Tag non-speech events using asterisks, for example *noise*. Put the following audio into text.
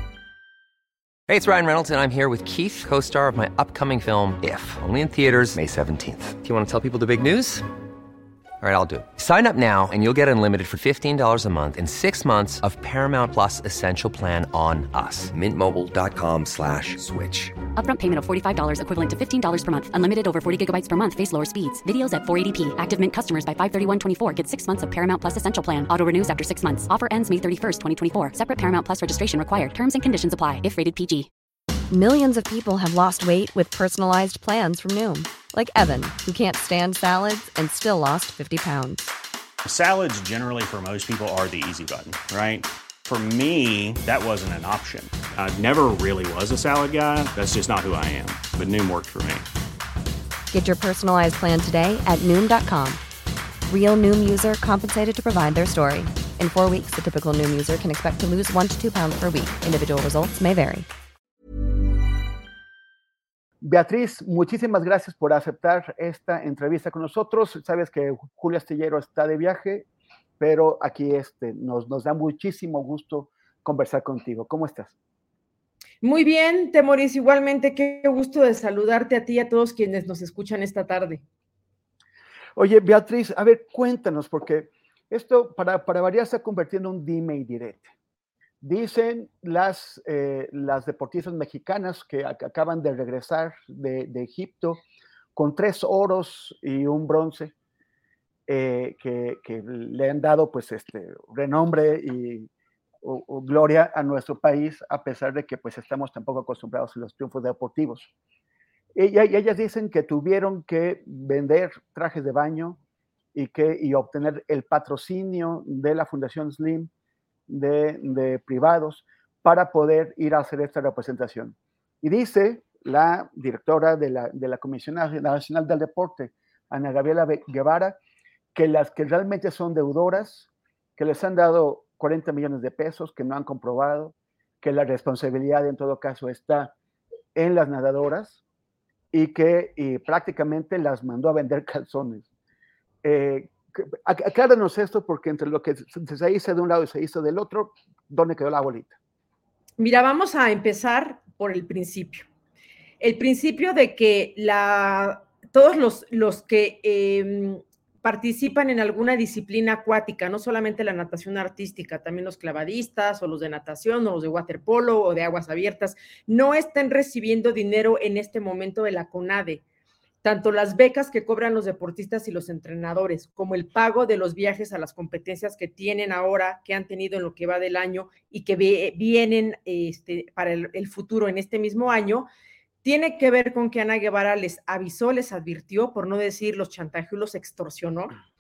Hey, it's Ryan Reynolds and I'm here with Keith, co-star of my upcoming film If, only in theaters May 17th. Do you want to tell people the big news? All right, I'll do it. Sign up now and you'll get unlimited for $15 a month in six months of Paramount Plus Essential Plan on us. Mintmobile.com slash switch. Upfront payment of $45 equivalent to $15 per month. Unlimited over 40 gigabytes per month. Face lower speeds. Videos at 480p. Active Mint customers by 531.24 get six months of Paramount Plus Essential Plan. Auto renews after six months. Offer ends May 31st, 2024. Separate Paramount Plus registration required. Terms and conditions apply if rated PG. Millions of people have lost weight with personalized plans from Noom. Like Evan, who can't stand salads and still lost 50 pounds. Salads generally for most people are the easy button, right? For me, that wasn't an option. I never really was a salad guy. That's just not who I am. But Noom worked for me. Get your personalized plan today at Noom.com. Real Noom user compensated to provide their story. In four weeks, the typical Noom user can expect to lose one to two pounds per week. Individual results may vary. Beatriz, muchísimas gracias por aceptar esta entrevista con nosotros. Sabes que Julio Astillero está de viaje, pero aquí este, nos, nos da muchísimo gusto conversar contigo. ¿Cómo estás? Muy bien, Temoris, igualmente qué gusto de saludarte a ti y a todos quienes nos escuchan esta tarde. Oye, Beatriz, a ver, cuéntanos, porque esto para, para variar está convirtiendo en un dime y direte. Dicen las, eh, las deportistas mexicanas que ac acaban de regresar de, de, Egipto con tres oros y un bronce eh, que, que, le han dado pues este renombre y gloria a nuestro país a pesar de que pues estamos tampoco acostumbrados a los triunfos deportivos. Y ellas dicen que tuvieron que vender trajes de baño y, que, y obtener el patrocinio de la Fundación Slim de, privados para poder ir a hacer esta representación. Y dice la directora de la, de la Comisión Nacional del Deporte, Ana Gabriela Guevara, que las que realmente son deudoras, que les han dado 40 millones de pesos, que no han comprobado, que la responsabilidad en todo caso está en las nadadoras y que prácticamente las mandó a vender *laughs* calzones. Eh, acláranos esto porque entre lo que se hizo de un lado y se hizo del otro, ¿dónde quedó la bolita? Mira, vamos a empezar por el principio. El principio de que la, todos los, los que eh, participan en alguna disciplina acuática, no solamente la natación artística, también los clavadistas o los de natación o los de waterpolo o de aguas abiertas, no estén recibiendo dinero en este momento de la CONADE tanto las becas que cobran los deportistas y los entrenadores, como el pago de los viajes a las competencias que tienen ahora, que han tenido en lo que va del año y que vienen este, para el, futuro en este mismo año, tiene que ver con que Ana Guevara les avisó, les advirtió, por no decir los chantajeó, los extorsionó.